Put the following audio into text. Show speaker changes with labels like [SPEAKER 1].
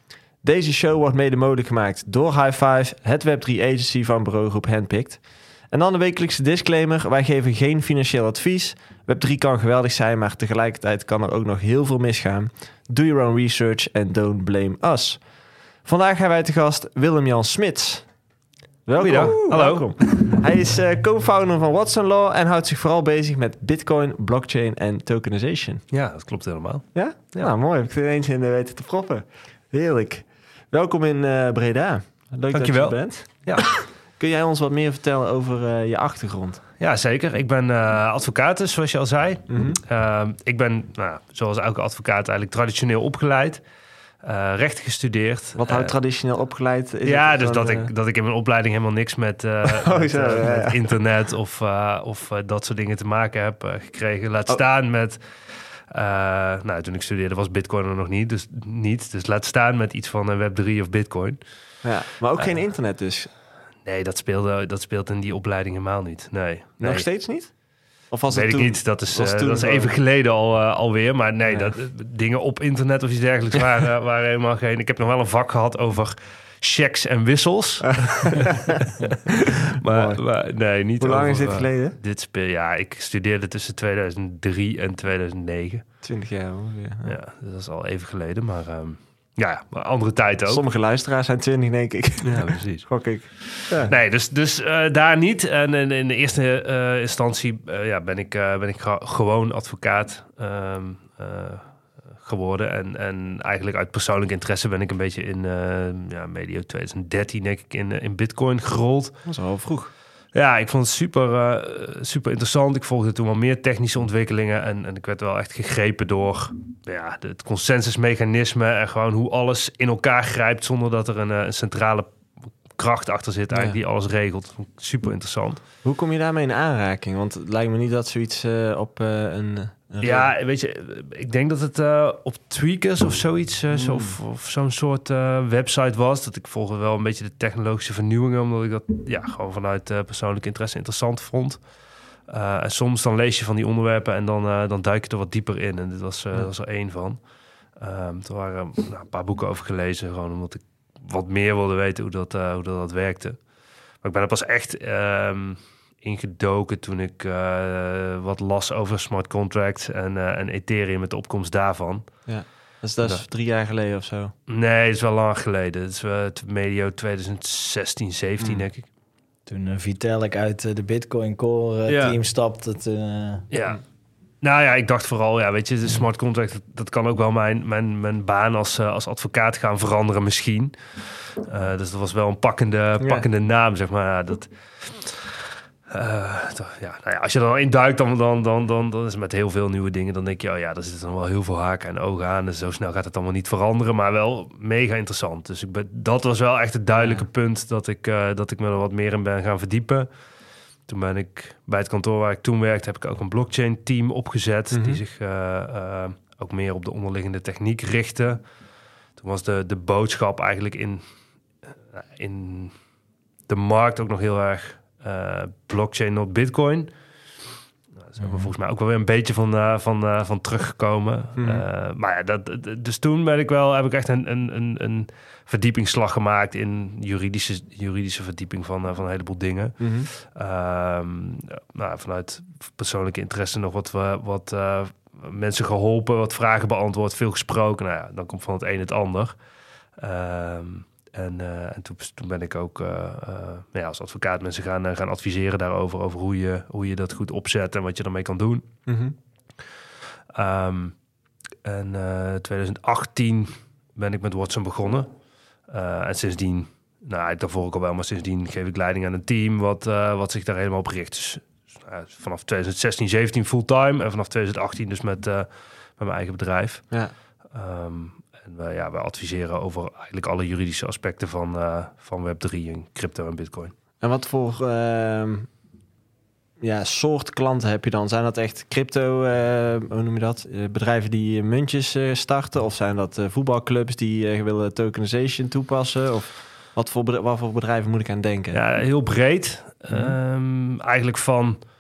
[SPEAKER 1] Deze show wordt mede mogelijk gemaakt door High Five, het Web3 agency van bureaugroep Handpicked. En dan de wekelijkse disclaimer. Wij geven geen financieel advies. Web3 kan geweldig zijn, maar tegelijkertijd kan er ook nog heel veel misgaan. Do your own research and don't blame us. Vandaag hebben wij te gast Willem-Jan Smits. Welkom.
[SPEAKER 2] Hallo.
[SPEAKER 1] Welkom. Hij is eh, co-founder van Watson Law en houdt zich vooral bezig met bitcoin, blockchain en tokenization.
[SPEAKER 2] Ja, dat klopt helemaal.
[SPEAKER 1] Ja? Nou, mooi. Heb ik er ineens in de weten te proppen. Heerlijk. Welkom in eh, Breda. Leuk
[SPEAKER 2] Dankjewel.
[SPEAKER 1] dat je er bent.
[SPEAKER 2] Ja.
[SPEAKER 1] Kun jij ons wat meer vertellen over eh, je achtergrond?
[SPEAKER 2] Ja, zeker. Ik ben eh, advocaat, dus, zoals je al zei.
[SPEAKER 1] Mhm.
[SPEAKER 2] Ehm, ik ben, nou, zoals elke advocaat, eigenlijk traditioneel opgeleid. eh recht gestudeerd.
[SPEAKER 1] Wat houdt traditioneel opgeleid? Is
[SPEAKER 2] ja, dus dat, ik, dat ik in mijn opleiding helemaal niks met,
[SPEAKER 1] Oh,
[SPEAKER 2] met,
[SPEAKER 1] zo, ja, ja.
[SPEAKER 2] met internet of, of dat soort dingen te maken heb gekregen. Laat
[SPEAKER 1] Oh.
[SPEAKER 2] staan met... nou, toen ik studeerde was bitcoin er nog niet, dus niet. Dus laat staan met iets van eh, Web3 of bitcoin.
[SPEAKER 1] Ja, maar ook geen internet dus.
[SPEAKER 2] Nee, dat speelde, dat speelt in die opleiding helemaal niet. Nee. nee.
[SPEAKER 1] Nog steeds niet? Of was
[SPEAKER 2] weet
[SPEAKER 1] het
[SPEAKER 2] ik
[SPEAKER 1] toen?
[SPEAKER 2] niet. Dat is,
[SPEAKER 1] toen
[SPEAKER 2] dat is even geleden al, eh, alweer. Maar nee,
[SPEAKER 1] Ja.
[SPEAKER 2] dat, eh, dingen op internet of iets dergelijks waren, waren helemaal geen... Ik heb nog wel een vak gehad over checks en wissels. maar, maar nee, niet
[SPEAKER 1] Hoe lang
[SPEAKER 2] over,
[SPEAKER 1] is dit geleden?
[SPEAKER 2] dit speel, ja, ik studeerde tussen 2003 en 2009.
[SPEAKER 1] 20 jaar ongeveer. Ja.
[SPEAKER 2] Ja, dat is al even geleden. Maar ehm, ja, maar andere tijd ook.
[SPEAKER 1] Sommige luisteraars zijn 20, denk ik.
[SPEAKER 2] Ja, precies.
[SPEAKER 1] Gok ik. Ja.
[SPEAKER 2] Nee, dus, dus eh, daar niet. En in, in de eerste eh, instantie eh, ja, ben ik, ben ik gewoon advocaat ehm, eh, geworden. En, en eigenlijk uit persoonlijk interesse ben ik een beetje in ja, medio 2013 denk ik in, in bitcoin gerold.
[SPEAKER 1] Dat was wel vroeg.
[SPEAKER 2] Ja, ik vond het super, eh, super interessant. Ik volgde toen wel meer technische ontwikkelingen. En, en ik werd wel echt gegrepen door ja, het consensusmechanisme. En gewoon hoe alles in elkaar grijpt zonder dat er een, eh, een centrale kracht achter zit eigenlijk die alles regelt. Super interessant.
[SPEAKER 1] Hoe kom je daarmee in aanraking? Want het lijkt me niet dat zoiets eh, op een...
[SPEAKER 2] Ja, weet je, ik denk dat het eh, op Tweakers of zoiets, eh, zo,
[SPEAKER 1] Mm.
[SPEAKER 2] of, of zo'n soort eh, website was. Dat ik volgde wel een beetje de technologische vernieuwingen, omdat ik dat ja, gewoon vanuit persoonlijk interesse interessant vond. En soms dan lees je van die onderwerpen en dan, dan duik je er wat dieper in. En dit was,
[SPEAKER 1] Ja.
[SPEAKER 2] was er één van. Ehm er waren nou, een paar boeken over gelezen, gewoon omdat ik wat meer wilde weten hoe dat, hoe dat, dat werkte. Maar ik ben er pas echt ehm, ingedoken toen ik eh, wat las over smart contracts en, eh, en Ethereum met de opkomst daarvan.
[SPEAKER 1] Dat is, dat is
[SPEAKER 2] Ja.
[SPEAKER 1] drie jaar geleden of zo.
[SPEAKER 2] Nee, dat is wel lang geleden. Dat is eh, t- medio 2016, 17
[SPEAKER 1] Hmm.
[SPEAKER 2] denk ik.
[SPEAKER 3] Toen uh, Vitalik uit de Bitcoin Core
[SPEAKER 2] Ja.
[SPEAKER 3] team stapte. Toen, eh,
[SPEAKER 2] Ja. Nou ja, ik dacht vooral, ja, weet je, de smart contract, dat, dat kan ook wel mijn, mijn, mijn baan als, als advocaat gaan veranderen misschien. Eh, dus dat was wel een pakkende, pakkende naam, zeg maar. Ja, dat, eh, toch, ja, nou ja, als je er dan in duikt, dan, dan, dan, dan, dan is het met heel veel nieuwe dingen. Dan denk je, oh ja, daar zitten dan wel heel veel haken en ogen aan. Dus zo snel gaat het allemaal niet veranderen, maar wel mega interessant. Dus ik ben, dat was wel echt het duidelijke
[SPEAKER 1] Ja.
[SPEAKER 2] punt dat ik, eh, dat ik me er wat meer in ben gaan verdiepen. Toen ben ik bij het kantoor waar ik toen werkte, heb ik ook een blockchain team opgezet.
[SPEAKER 1] Mhm.
[SPEAKER 2] Die zich eh, ook meer op de onderliggende techniek richtte. Toen was de, de boodschap eigenlijk in, in de markt ook nog heel erg blockchain, not bitcoin. Nou, daar zijn we
[SPEAKER 3] Mhm.
[SPEAKER 2] volgens mij ook wel weer een beetje van, eh, van, eh, van teruggekomen.
[SPEAKER 1] Mhm.
[SPEAKER 2] Eh, maar ja, dat, dus toen ben ik wel, heb ik echt een, een, een, een verdiepingsslag gemaakt in juridische, juridische verdieping van, eh, van een heleboel dingen.
[SPEAKER 1] Mhm.
[SPEAKER 2] Ehm, nou, vanuit persoonlijke interesse nog wat, eh, wat eh, mensen geholpen, wat vragen beantwoord, veel gesproken. Nou ja, dan komt van het een het ander. Ehm, en eh, en toen, toen ben ik ook eh, eh, nou ja, als advocaat mensen gaan, gaan adviseren daarover, over hoe je, hoe je dat goed opzet en wat je ermee kan doen.
[SPEAKER 1] Mhm.
[SPEAKER 2] Ehm, en eh 2018 ben ik met Watson begonnen. En sindsdien, nou daarvoor ook al wel, maar sindsdien geef ik leiding aan een team wat, wat zich daar helemaal op richt. Dus eh, vanaf 2016, 17 fulltime en vanaf 2018 dus met, met mijn eigen bedrijf.
[SPEAKER 1] Ja.
[SPEAKER 2] Ehm, en we, ja, we adviseren over eigenlijk alle juridische aspecten van, eh, van Web3 en crypto en bitcoin.
[SPEAKER 1] En wat voor... ehm, ja, soort klanten heb je dan? Zijn dat echt crypto, eh, hoe noem je dat? Eh, bedrijven die muntjes starten? Of zijn dat voetbalclubs die willen tokenization toepassen? Of wat voor, wat voor bedrijven moet ik aan denken?
[SPEAKER 2] Ja, heel breed.
[SPEAKER 1] Mhm.
[SPEAKER 2] Ehm, eigenlijk van